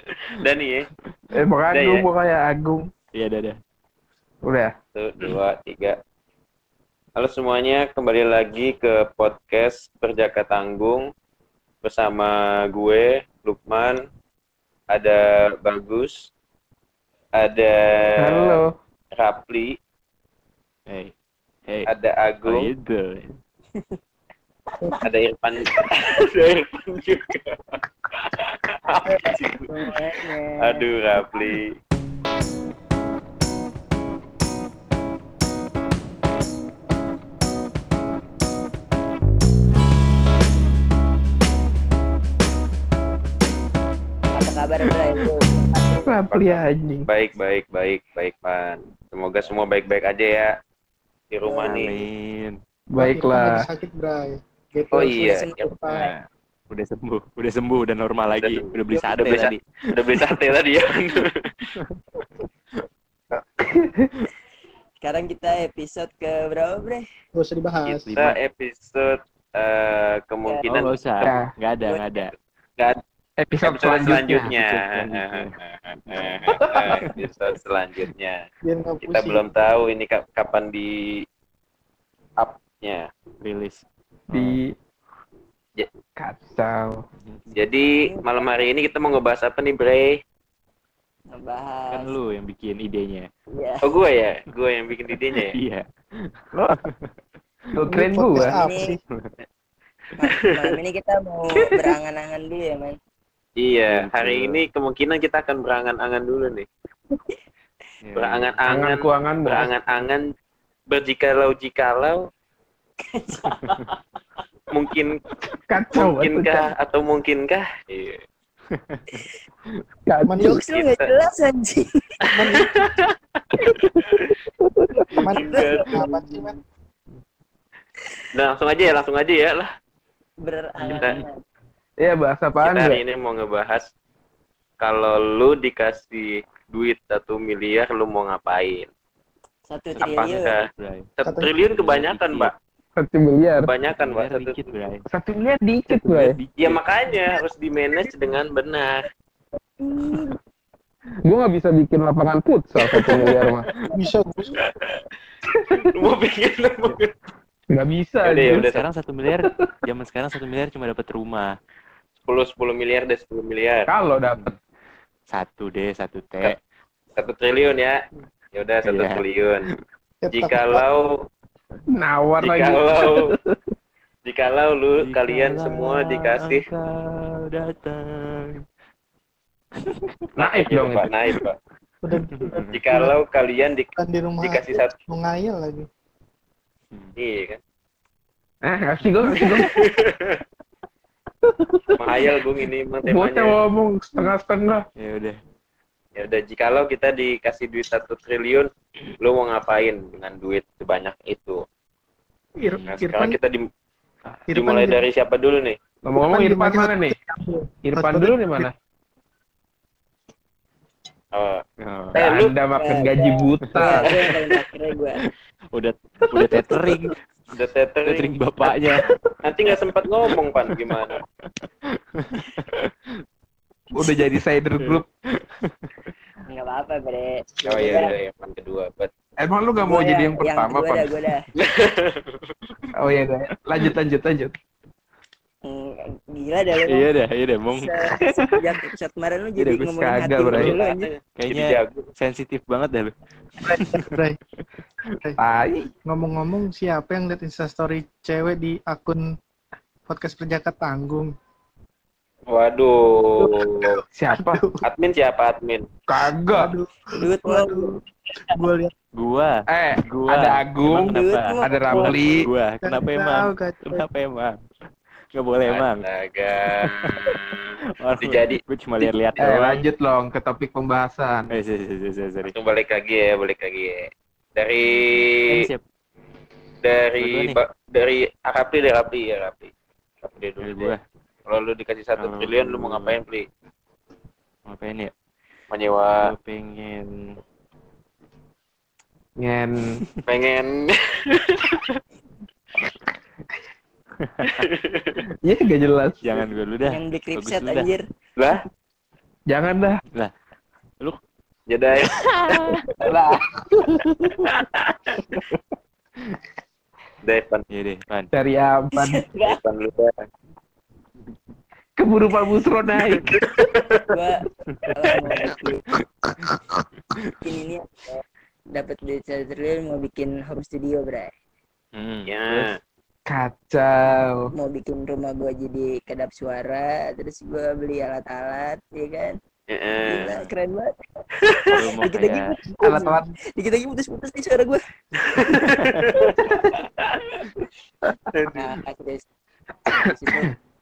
Dani ya. Eh, Bang Udah Agung, ya? pokoknya Agung. Iya, dah, dah. Udah. Satu, dua, tiga. Halo semuanya, kembali lagi ke podcast Perjaka Tanggung bersama gue, Lukman, ada Bagus, ada Halo. Rapli, Hey. Hey. ada How Agung, you doing? Ada Irfan, ada Irfan juga. Aduh, Rapli. Apa kabar? Rapli anjing. Baik, baik, baik, baik, Pan. Semoga semua baik-baik aja ya di rumah nih. Amin. Baiklah. Lagi sakit, Bray. Gitu. Oh iya, Sembuh, ya, Pak. Nah, udah sembuh, udah sembuh, udah normal lagi. sembuh. Udah beli Udah sate beli tadi. udah beli sate tadi ya. Sekarang kita episode ke berapa Bray? Gak usah dibahas. Kita episode eh, Oh, kemungkinan nggak usah. Ya. Nggak ada, nggak ada. Episode, episode selanjutnya. selanjutnya. Episode selanjutnya. Kita belum tahu ini kap- kapan di up-nya. Rilis. Di Ya. kacau. Jadi malam hari ini kita mau ngebahas apa nih, Bre? Ngebahas. Kan lu yang bikin idenya. Iya. Oh, gue ya? Gue yang bikin idenya ya? Iya. Lo, lo keren. Apa Ini- Malam ini kita mau berangan-angan dulu ya, man. Iya, Gitu. hari ini kemungkinan kita akan berangan-angan dulu nih. Iya. Berangan-angan, Angan kuangan bos. Mungkin Kacau. mungkinkah atau mungkinkah? Iya. Kacau. Jokes lu nggak kita- jelas anjing. Apa sih, man? Nah, langsung aja ya, langsung aja ya lah. Berangan-angan. Iya, bahasa apaan Kita hari ini mau ngebahas kalau lu dikasih duit satu miliar, lu mau ngapain? Satu triliun. Apakah Satu- triliun kebanyakan, Mbak? Satu miliar. Kebanyakan, Mbak. Miliar Satu dikit, Bray. Satu miliar dikit, gue. Dikit. Ya makanya harus di manage dengan benar. Gue nggak bisa bikin lapangan futsal satu miliar mah. Bisa. Lu mau bikin bikin. Nggak bisa. Yaudah, anjing. yaudah. Sekarang satu miliar, zaman sekarang satu miliar cuma dapat rumah. 10 10 miliar deh 10 miliar. Kalau dapet Satu deh, satu T. Satu triliun ya. Ya udah satu Iya. triliun. Cetak. Jikalau nawar lagi. jikalau jikalau lu Jikalau kalian semua dikasih datang. Naik Iya, dong Pak, naik, Pak. Jikalau kalian di- di rumah dikasih satu mengayal lagi. iya kan. Eh, ngasih gue, ngasih gue. Menghayal Bung ini emang Bocah temanya. ngomong setengah-setengah. Ya udah. Ya udah jikalau kita dikasih duit satu triliun, lu mau ngapain dengan duit sebanyak itu? Ir Nah, sekarang Irfan, kita di- Irfan dimulai dari siapa dulu nih? Ngomong-ngomong Irfan Irfan mana nih? Irfan dulu nih mana? Oh, Oh, Eh, lu- Anda makan Eh, gaji buta. akhirnya gue. udah udah tethering, udah tethering. tethering bapaknya. Nanti nggak sempat ngomong, Pan. Gimana? Udah jadi cider group. Enggak apa-apa, Bre. Oh iya, iya, iya, Pan kedua. Bet. Emang lu gak mau Gua jadi ya, yang pertama, Yang gue dah. Oh iya, dah. lanjut, lanjut, lanjut. Hmm, Gila dah lu. Iya dah, iya dah, Mong. Se- Sejak episode kemarin lu jadi Gus, ngomongin hati kagak, lu dulu. Jadi Kayaknya sensitif banget dah lu. Bray. Tai. Ngomong-ngomong, siapa yang liat instastory cewek di akun podcast Perjaka Tanggung? Waduh. Siapa? Admin siapa admin? Kagak. Duit waduh. Gue lihat Gua, Eh, gua. ada Agung, Emang kenapa? Ada Ramli. Gua, kenapa emang? Kenapa emang? Gak boleh emang. Astaga. Orang Dijadi- gue cuma lihat-lihat Eh, doang. lanjut long ke topik pembahasan. Eh, sorry, sorry, sorry, sorry. Langsung balik lagi ya, balik lagi ya. Dari Eh, siap. dari dari Rapli ya Rapli. Rapli dulu Dari deh. Kalau lu dikasih satu triliun, lu mau ngapain, Pli? Ngapain ya? Menyewa, pengen Ngen. pengen Iya gak jelas. Jangan gue dulu dah. Yang beli kripset lu anjir. Lah, Jangan dah. Jedai. Lah. Depan, Iya deh, Pan. Cari aman. depan lu dah. Keburu Pak Busro naik. Gua bikin, ini dapat duit satu triliun mau bikin home studio, Bre. Hmm. Ya. Kacau. Mau bikin rumah gua jadi kedap suara, terus gua beli alat-alat, ya kan? Heeh. Gila, keren banget. Dikit lagi, Alat-alat dikit lagi putus-putus nih suara gua. Nah, terus, terus